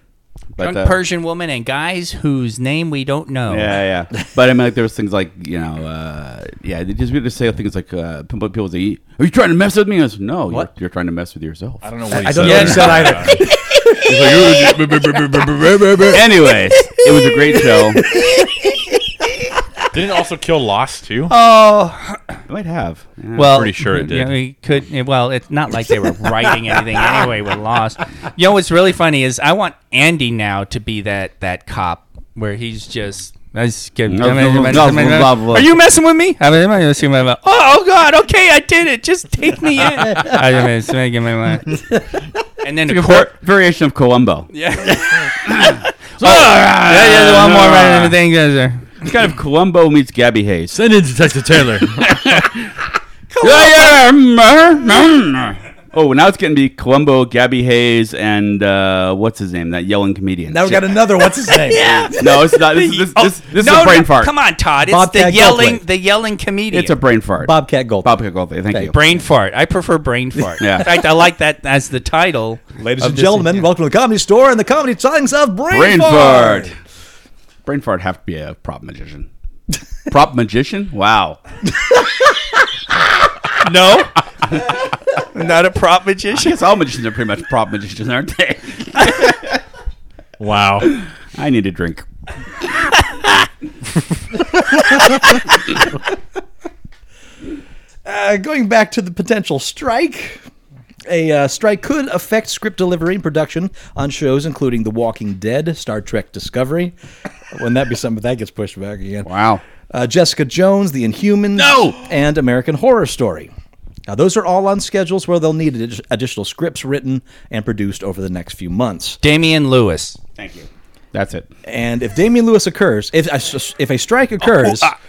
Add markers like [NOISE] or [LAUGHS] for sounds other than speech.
But, drunk uh, Persian woman and guys whose name we don't know. Yeah, yeah. But I mean, like, there was things like you know, uh, yeah, they just would just say things like uh, people people say, "Are you trying to mess with me?" I was, "No, you're, you're trying to mess with yourself." I don't know what he I said. don't know what he said [LAUGHS] either. [LAUGHS] Anyways, it was a great show. it Didn't it also kill Lost too? Uh, might have. Yeah. Oh. Well, pretty sure it Yeah, did. we could. yeah, Well, it's not like they were writing anything anyway. With Lost, you know what's really funny is I want Andy now to be that that cop where he's just. I just get- No, no, no, no, no, no. Are you messing with me? I mean, am I messing with my- Oh God! Okay, I did it. Just take me in. I mean, it's making my mind. And then the court. variation of Columbo. Yeah. [LAUGHS] oh, yeah, yeah. the One more right and everything goes there. It's kind of Columbo meets Gabby Hayes. Send in Detective Taylor. [LAUGHS] Yeah, yeah, mm, mm, mm. Oh, now it's going to be Columbo, Gabby Hayes, and uh, what's his name? That yelling comedian. Now we got another. What's his name? yeah. no, it's [LAUGHS] not. This, this, this, this is a brain fart. Oh, Come on, Todd. It's Bobcat the yelling, Goldthwait. the yelling comedian. It's a brain fart. Bobcat Gold. Bobcat Goldthwait. Thank you. brain fart. I prefer brain fart. Yeah. In fact, I like that as the title. Ladies of [LAUGHS] and this- gentlemen, welcome to the Comedy Store and the comedy songs of Brain, Brain Fart. fart. Brain fart have to be a prop magician. [LAUGHS] prop magician? Wow. No, not a prop magician. Yes, all magicians are pretty much prop magicians, aren't they? Wow. [LAUGHS] I need a drink. Uh, going back to the potential strike, a uh, strike could affect script delivery and production on shows including The Walking Dead, Star Trek Discovery. Wouldn't that be something if that gets pushed back again? Wow. Uh, Jessica Jones, The Inhumans, no! and American Horror Story. Now, those are all on schedules where they'll need addi- additional scripts written and produced over the next few months. Damian Lewis. Thank you. That's it. And if Damian Lewis occurs, if a, s- if a strike occurs,